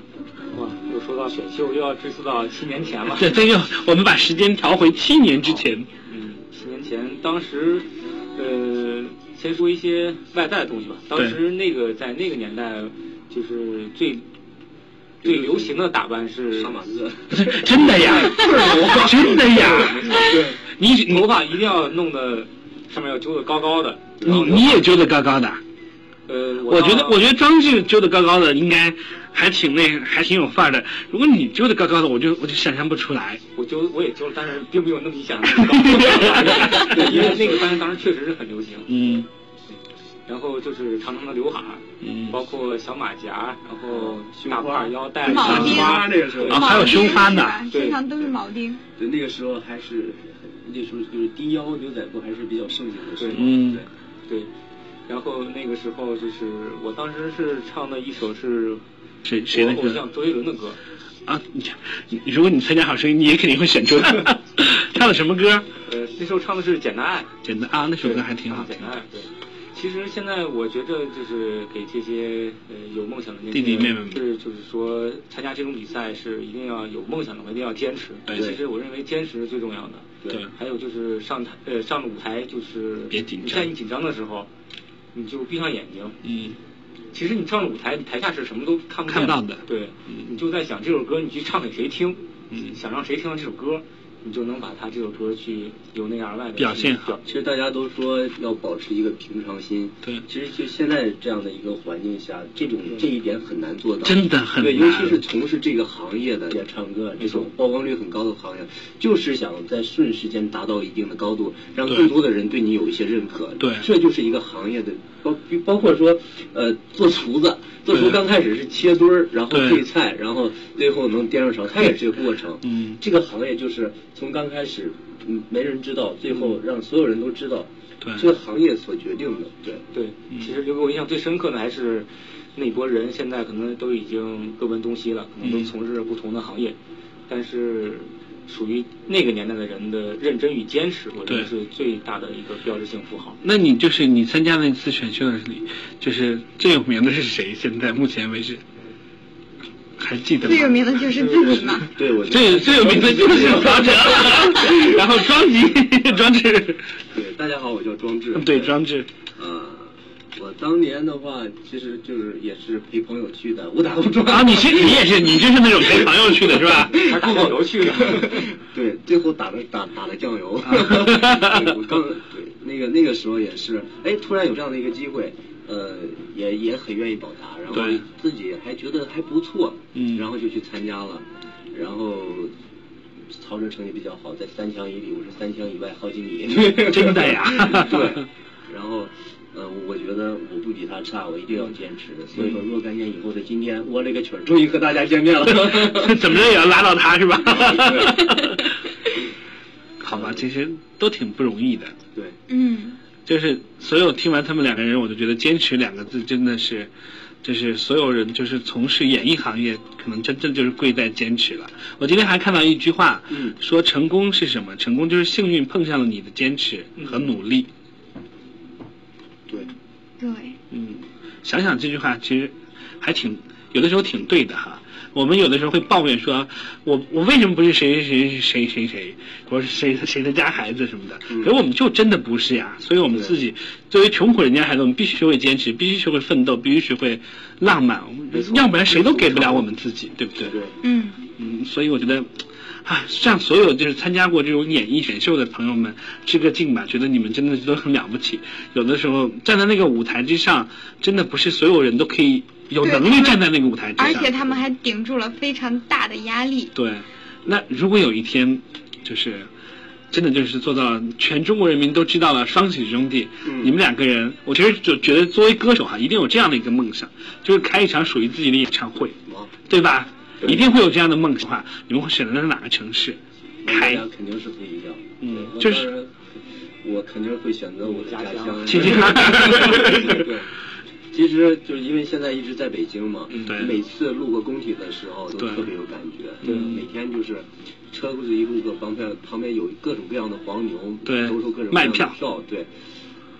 哇，又说到选秀，又要追溯到七年前了。对，这又我们把时间调回七年之前。嗯，十年前，当时，呃，先说一些外在的东西吧。哦当时那个在那个年代，就是最最流行的打扮是杀马特， 真的 呀，真的呀，你你头发一定要弄得上面要揪得高高的。然你后你也揪得高高的。呃，我觉得到我觉得张志揪得高高的，应该还挺那还挺有范儿的。如果你揪得高高的，我就我就想象不出来。我揪我也揪了，但是并没有那么你想的那么 高。对因为那个班当时确实是很流行。嗯然后就是长长的刘海儿，嗯包括小马甲，然后胸大花块腰带、铆大钉花那个时候啊还有胸花呢对身上都是铆钉。对，那个时候还是那时候就是低腰牛仔裤还是比较盛行的时候。对嗯对对，然后那个时候就是我当时是唱的一首是谁谁的我歌偶像周杰伦的歌，啊，你你如果你参加好声音，你也肯定会选 出来。唱的什么歌？呃，那时候唱的是《简单爱》，简单啊，那首歌还挺好听啊对唱的。的简单爱，对。其实现在我觉得就是给这些呃有梦想的年弟弟轻人妹妹们是就是说参加这种比赛是一定要有梦想的话，一定要坚持。对其实我认为坚持是最重要的。对还有就是上台呃上舞台就是别紧张你在你紧张的时候，你就闭上眼睛，嗯，其实你上了舞台，你台下是什么都看不看见不到的对嗯，你就在想这首歌你去唱给谁听，嗯想让谁听到这首歌，你就能把他这首歌去由内而外的表现好其实大家都说要保持一个平常心，对其实就现在这样的一个环境下，这种这一点很难做到，真的很对，难尤其是从事这个行业的，也唱歌这种曝光率很高的行业，就是想在瞬时间达到一定的高度，让对更多的人对你有一些认可，对这就是一个行业的包包括说，呃，做厨子，做厨对刚开始是切墩儿，然后对配菜，然后最后能颠上勺，它也是一个过程，嗯这个行业就是从刚开始，嗯，没人知道，最后让所有人都知道，嗯对这个行业所决定的，对，对，嗯其实留给我印象最深刻的还是那波人，现在可能都已经各奔东西了，可能嗯都从事不同的行业，但是属于那个年代的人的认真与坚持，我觉对得是最大的一个标志性符号。那你就是你参加那次选秀的里，就是最有名的是谁？现在目前为止还记得吗？最有名的就是自己嘛。对我觉得最最有名的就是曹哲了，然后庄吉、庄志，对，大家好，我叫庄志，对庄志，呃，我当年的话，其实就是也是陪朋友去的，误打误撞。啊，你是你也是你就是那种陪朋友去的是吧？ 还打酱油去了， 对，最后打了打打了酱油。啊对 我刚对那个那个时候也是，哎，突然有这样的一个机会，呃，也也很愿意报答，然后对自己还觉得还不错，嗯然后就去参加了，然后。曹哲成绩比较好，在三强以里，我是三强以外好几米。 真的呀 对，然后，呃，我觉得我不比他差，我一定要坚持。所以说，若干年以后的今天，我勒个去儿，终于和大家见面了。怎么着也要拉到他是吧？好吧，其实都挺不容易的。对，嗯，就是所有听完他们两个人，我就觉得“坚持”两个字真的是，就是所有人就是从事演艺行业，可能真正就是贵在坚持了。我今天还看到一句话，嗯说成功是什么？成功就是幸运碰上了你的坚持和努力。对，对，嗯，想想这句话其实还挺有的时候挺对的哈。我们有的时候会抱怨说，我我为什么不是谁谁谁谁谁谁，我是谁谁的家孩子什么的，嗯可是我们就真的不是呀。所以我们自己作为穷苦人家孩子，我们必须学会坚持，必须学会奋斗，必须学会浪漫，我们要不然谁都给不了我们自己，对不对？对。嗯，嗯，所以我觉得，啊，向所有就是参加过这种演艺选秀的朋友们致个敬吧，觉得你们真的都很了不起。有的时候站在那个舞台之上，真的不是所有人都可以有对能力站在那个舞台之上。而且他们还顶住了非常大的压力。对，那如果有一天，就是真的就是做到全中国人民都知道了双喜兄弟，嗯你们两个人，我其实就觉得作为歌手哈，一定有这样的一个梦想，就是开一场属于自己的演唱会，哇对吧？一定会有这样的梦想的话，你们会选择在哪个城市大开？家肯定是不一样。嗯我就是当然我肯定会选择我的家家乡 乡。亲近对，其实就是因为现在一直在北京嘛，嗯对每次路过工体的时候都对特别有感觉，对每天就是车子一路过，旁边旁边有各种各样的黄牛，对兜售各种各卖样的票票，对。